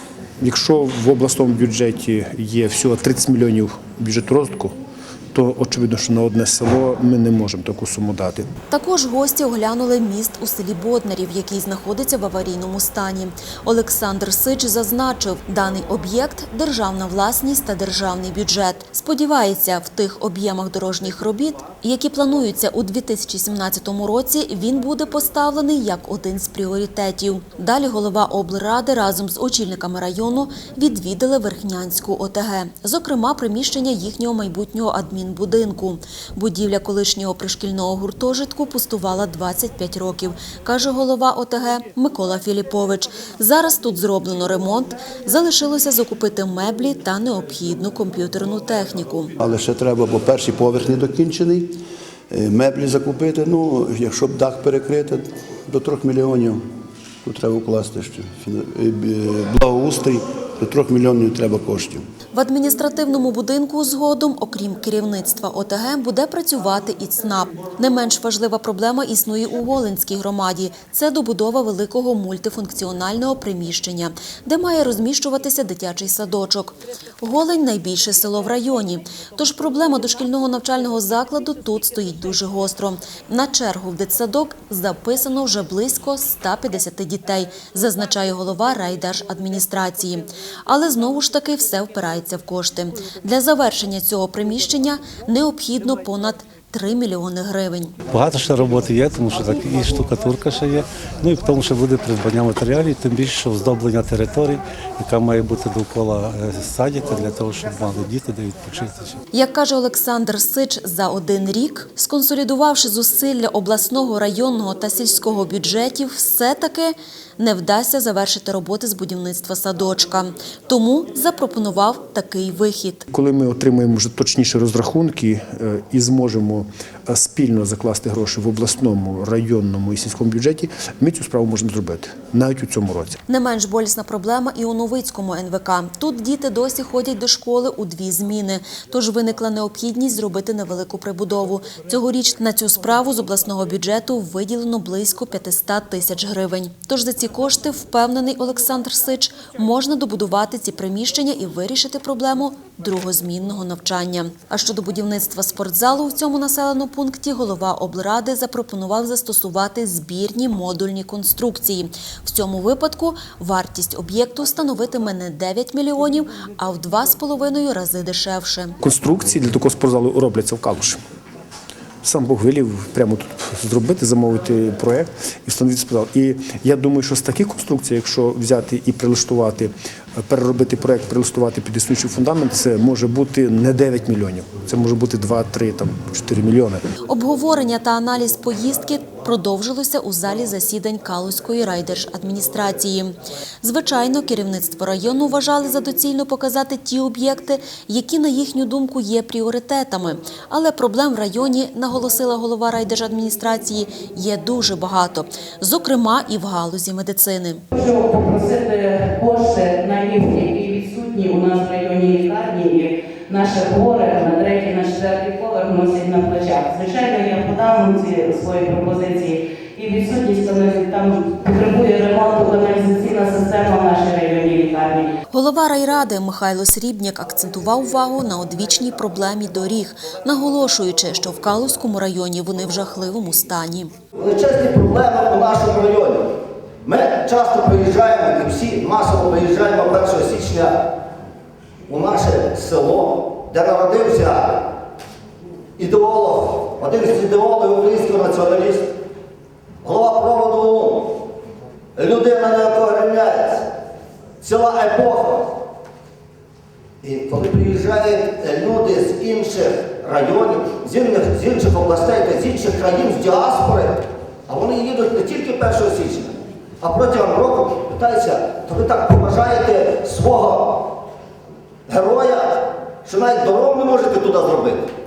Якщо в обласному бюджеті є всього 30 мільйонів бюджету розвитку, то очевидно, що на одне село ми не можемо таку суму дати. Також гості оглянули міст у селі Боднарів, який знаходиться в аварійному стані. Олександр Сич зазначив, даний об'єкт державна власність та державний бюджет. Сподівається, в тих об'ємах дорожніх робіт, які плануються у 2017 році, він буде поставлений як один з пріоритетів. Далі голова облради разом з очільниками району відвідали Верхнянську ОТГ, зокрема приміщення їхнього майбутнього адмінбудинку. Будівля колишнього пришкільного гуртожитку пустувала 25 років, каже голова ОТГ Микола Філіпович. Зараз тут зроблено ремонт, залишилося закупити меблі та необхідну комп'ютерну техніку. Але ще треба, бо перший поверх не докінчений, е, меблі закупити. Ну, якщо б дах перекрити, до трьох мільйонів тут треба вкласти ще е, б- благоустрій, до трьох мільйонів треба коштів. В адміністративному будинку згодом, окрім керівництва ОТГ, буде працювати і ЦНАП. Не менш важлива проблема існує у Голенській громаді. Це добудова великого мультифункціонального приміщення, де має розміщуватися дитячий садочок. Голень найбільше село в районі. Тож проблема дошкільного навчального закладу тут стоїть дуже гостро. На чергу в дитсадок записано вже близько 150 дітей, зазначає голова райдержадміністрації. Але знову ж таки все впирається в кошти. Для завершення цього приміщення необхідно понад 3 мільйони гривень. Багато ще роботи є, тому що так і штукатурка ще є. Ну і в тому, що буде придбання матеріалів, тим більше що оздоблення території, яка має бути довкола е, садика для того, щоб мали діти де відпочити. Як каже Олександр Сич, за один рік, сконсолідувавши зусилля обласного, районного та сільського бюджетів, все-таки не вдасться завершити роботи з будівництва садочка. Тому запропонував такий вихід. Коли ми отримаємо вже точніші розрахунки е, і зможемо е, спільно закласти гроші в обласному, районному і сільському бюджеті, ми цю справу можемо зробити навіть у цьому році. Не менш болісна проблема і у Новицькому НВК. Тут діти досі ходять до школи у дві зміни. Тож виникла необхідність зробити невелику прибудову. Цьогоріч на цю справу з обласного бюджету виділено близько 500 тисяч гривень. Тож за ці кошти, впевнений Олександр Сич, можна добудувати ці приміщення і вирішити проблему другозмінного навчання. А щодо будівництва спортзалу в цьому населеному пункті голова облради запропонував застосувати збірні модульні конструкції. В цьому випадку вартість об'єкту становитиме не 9 мільйонів, а в 2,5 рази дешевше. Конструкції для такого спортзалу робляться в Калуші. Сам Бог велів прямо тут зробити, замовити проєкт і встановити спитав. І я думаю, що з таких конструкцій, якщо взяти і прилаштувати, переробити проєкт, прилаштувати під існуючий фундамент, це може бути не 9 мільйонів, це може бути 2, 3, там 4 мільйони. Обговорення та аналіз поїздки продовжилося у залі засідань Калузької райдержадміністрації. Звичайно, керівництво району вважали за доцільно показати ті об'єкти, які, на їхню думку, є пріоритетами. Але проблем в районі, наголосила голова райдержадміністрації, є дуже багато, зокрема і в галузі медицини. Хочу попросити кошти на ліфті, які відсутні у нас в районі лікарні, і наше горе на третій, на четвертий поверх носять на плечах. Звичайно, я подам ці свої пропозиції. І відсутність там потребує ремонту каналізаційна система в нашій районній лікарні. Голова райради Михайло Срібняк акцентував увагу на одвічній проблемі доріг, наголошуючи, що в Калузькому районі вони в жахливому стані. Величезні проблеми у нашому районі. Ми часто приїжджаємо і всі масово приїжджаємо 1 січня у наше село, де народився ідеолог, один з ідеологів українського націоналіста, голова проводу людина, на якого рівняється, ціла епоха. І коли приїжджають люди з інших районів, з інших, з інших областей з інших країн, з діаспори, а вони їдуть не тільки 1 січня, а протягом року питаються, то ви так поважаєте свого героя, що навіть дорогу не можете туди зробити.